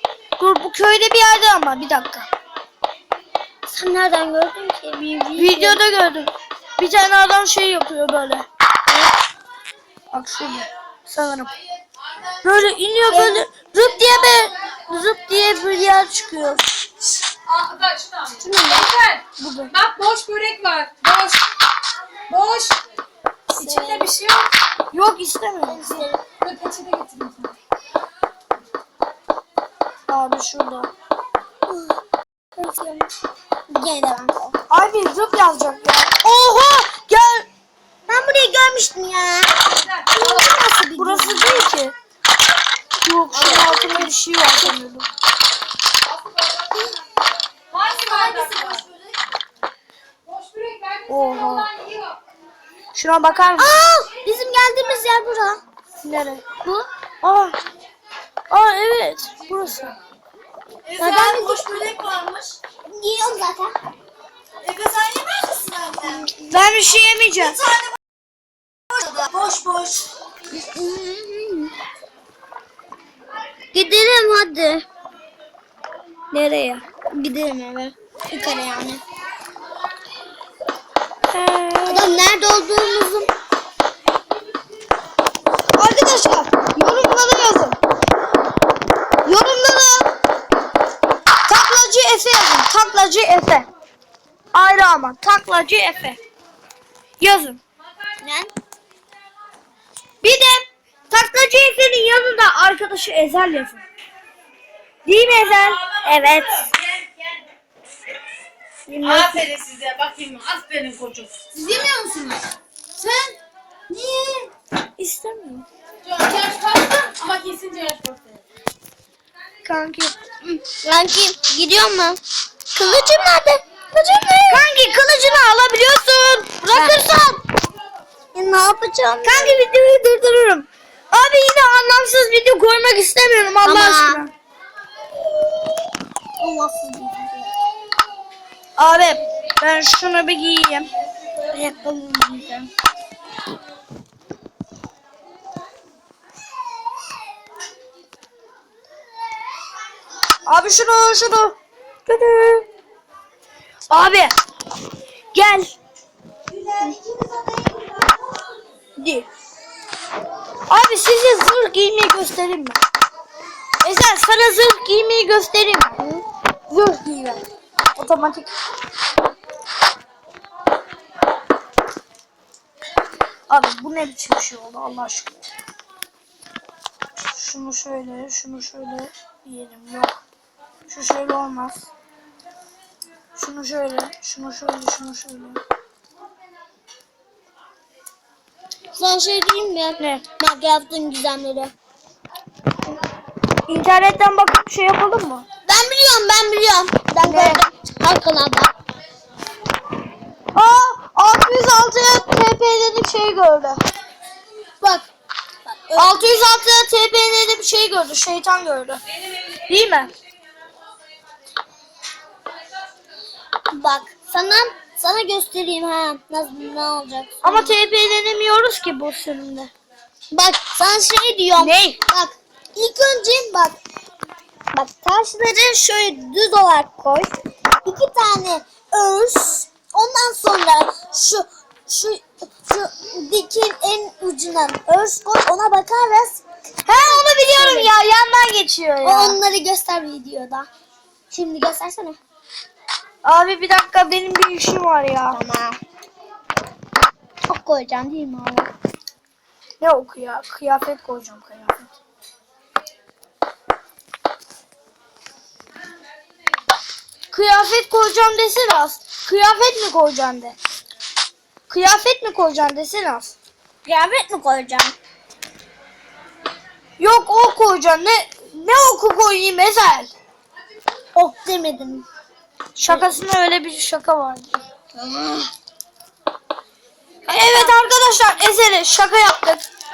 Dur bu köyde bir yerde ama bir dakika. Sen nereden gördün ki? Bir video. Videoda gördüm. Bir tane adam şey yapıyor böyle. Bak şurada. Sanırım. Böyle iniyor böyle rıp diye bir rıp diye bir yer çıkıyor. Aa, bak Burada. Bak boş börek var. Boş. Boş. İçinde bir şey yok. Yok istemiyorum. Böyle peçete getireyim sana. Abi şurada. Kaldım. Abi rıp yazacak ya. Oha! Gel. Ben burayı görmüştüm ya. Nasıl bir Burası değil ki. Yok şunun altında bir şey var sanırım. Hangisi hangisi boş börek? Boş börek verdim Oha. Şuna bakar mısın? Aa, bizim geldiğimiz yer bura. Nere? Bu. Aa. Aa evet. Burası. Neden boş börek varmış. Yiyorum zaten. Efe sen yemez misin anne? Ben bir şey yemeyeceğim. Boş boş. Gidelim hadi. Nereye? Gidelim eve. Yukarı yani. Ee, Adam nerede olduğumuzu arkadaşlar yorumlara yazın. Yorumlara taklacı Efe. Ayrı ama taklacı Efe. Yazın. Ne? Bir de taklacı Efe'nin yanında arkadaşı Ezel yazın. Değil mi Ezel? Evet. Aferin size. Bakayım. Aferin koçum. Siz yemiyor musunuz? Sen? Niye? İstemiyorum. Yaş pasta ama kesince yaş pasta. Kanki. Kanki gidiyor mu? Kılıcım nerede? Kılıcım nerede? Kanki kılıcını alabiliyorsun. Bırakırsan. Ya ne yapacağım? Kanki videoyu durdururum. Abi yine anlamsız video koymak istemiyorum Allah Ama- aşkına. Olmazsın diyeceğim. Abi ben şunu bir giyeyim. Ayakkabımı giyeceğim. Abi şunu şunu. Abi gel. Abi size zırh giymeyi göstereyim mi? Ezel sana zırh giymeyi göstereyim mi? Zırh giy ben. Otomatik. Abi bu ne biçim bir şey oldu Allah aşkına. Şunu şöyle, şunu şöyle diyelim. Yok. Şu şöyle olmaz. Şunu şöyle, şunu şöyle, şunu şöyle. Sana şey diyeyim mi? Ne? Bak yaptığın gizemleri. İnternetten bakıp şey yapalım mı? Ben biliyorum ben biliyorum. Ben Ne? gördüm. Her kanalda. Aa 606'ya TP dedim şey gördü. Bak. 606'ya TP dedim şey gördü. Şeytan gördü. Değil mi? Bak sana sana göstereyim ha nasıl ne olacak. Ama TP denemiyoruz ki bu sürümde. Bak sana şey diyorum. Ne? Bak ilk önce bak. Bak taşları şöyle düz olarak koy. İki tane örs. Ondan sonra şu şu şu dikin en ucundan örs koy. Ona bakarız. He onu biliyorum ya yandan geçiyor O ya. onları göster videoda. Şimdi göstersene. Abi bir dakika benim bir işim var ya. Tamam. Çok koyacağım değil mi abi? Ne oku ya? Kıyafet koyacağım kıyafet. Kıyafet koyacağım desene az. Kıyafet mi koyacağım de. Kıyafet mi koyacağım desene az. Kıyafet mi koyacağım? Yok o koyacağım. Ne ne oku koyayım Ezel? Ok demedim. Şakasına öyle bir şaka vardı. Evet arkadaşlar Ezel'e şaka yaptık.